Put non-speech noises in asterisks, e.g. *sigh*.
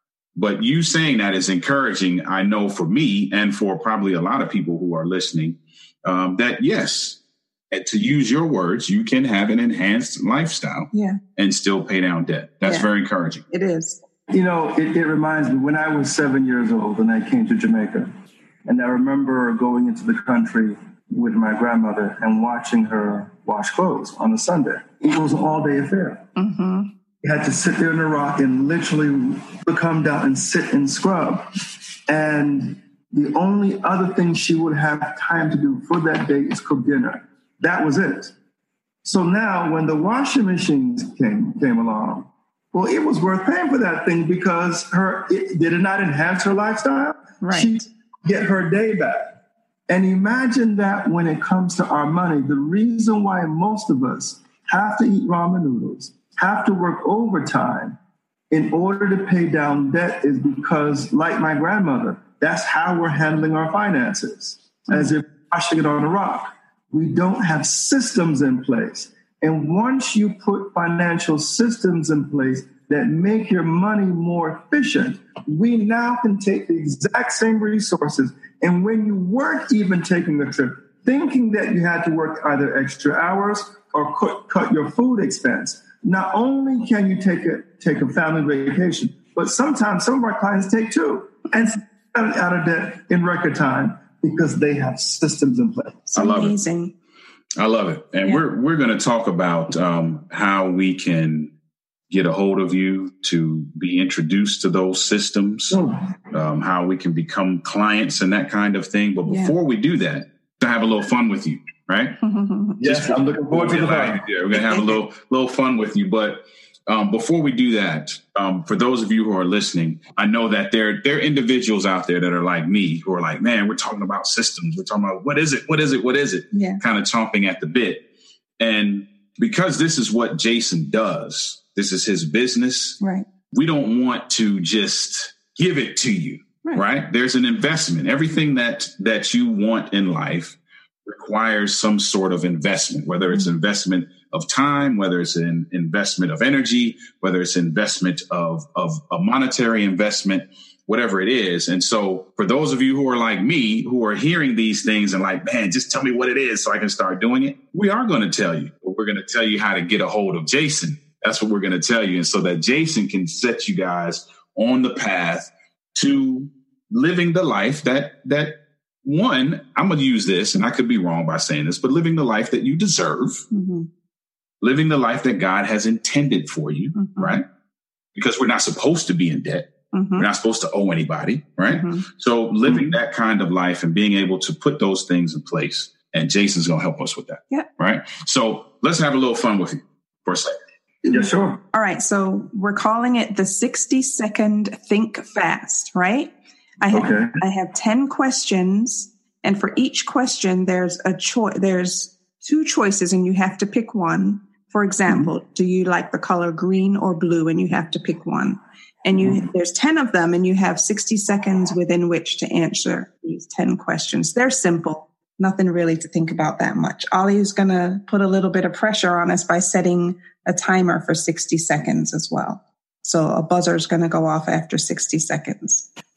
But you saying that is encouraging, I know for me and for probably a lot of people who are listening, um, that yes, to use your words, you can have an enhanced lifestyle Yeah, and still pay down debt. That's Yeah. very encouraging. it is. You know, it, it reminds me when I was seven years old and I came to Jamaica, and I remember going into the country with my grandmother and watching her wash clothes on a Sunday. It was an all day affair. hmm You had to sit there in the rock and literally come down and sit and scrub. And the only other thing she would have time to do for that day is cook dinner. That was it. So now when the washing machines came came along, well, it was worth paying for that thing because her it, did it not enhance her lifestyle? Right. She get her day back. And imagine that when it comes to our money, the reason why most of us have to eat ramen noodles, have to work overtime in order to pay down debt is because, like my grandmother, that's how we're handling our finances, as if washing it on a rock. We don't have systems in place. And once you put financial systems in place that make your money more efficient, we now can take the exact same resources. And when you weren't even taking a trip, thinking that you had to work either extra hours or cut, cut your food expense, not only can you take a take a family vacation, but sometimes some of our clients take two and out of debt in record time because they have systems in place. I love it. Amazing. I love it. And Yeah. we're we're going to talk about um, how we can get a hold of you to be introduced to those systems, um, how we can become clients and that kind of thing. But Yeah. before we do that, to have a little fun with you, right? *laughs* Yes, I'm looking forward to the fun. Yeah, we're gonna have a little little fun with you. But um, before we do that, um, for those of you who are listening, I know that there there are individuals out there that are like me who are like, man, we're talking about systems. We're talking about what is it? What is it? What is it? yeah. Kind of chomping at the bit. And because this is what Jason does, this is his business. Right. We don't want to just give it to you Right. right there's an investment everything that that you want in life requires some sort of investment whether it's investment of time whether it's an investment of energy whether it's investment of of a monetary investment whatever it is. And so for those of you who are like me who are hearing these things and like man just tell me what it is so i can start doing it we are going to tell you. We're going to tell you how to get a hold of jason. That's what we're going to tell you. And so that jason can set you guys on the path to living the life that that one i'm going to use this and i could be wrong by saying this but living the life that you deserve. Hmm living the life that god has intended for you Mhm. right because we're not supposed to be in debt hmm we're not supposed to owe anybody right Mhm. so living that kind of life and being able to put those things in place and jason's going to help us with that Yeah. right so let's have a little fun with you for a second Yeah, sure. All right. So we're calling it the 60 second think fast, right? I have, Okay. I have 10 questions and for each question, there's a choice, there's two choices and you have to pick one. For example, mm-hmm. do you like the color green or blue? And you have to pick one. And you, mm-hmm. there's 10 of them and you have 60 seconds within which to answer these 10 questions. They're simple. Nothing really to think about that much. Ollie is going to put a little bit of pressure on us by setting a timer for 60 seconds as well. So a buzzer is going to go off after 60 seconds.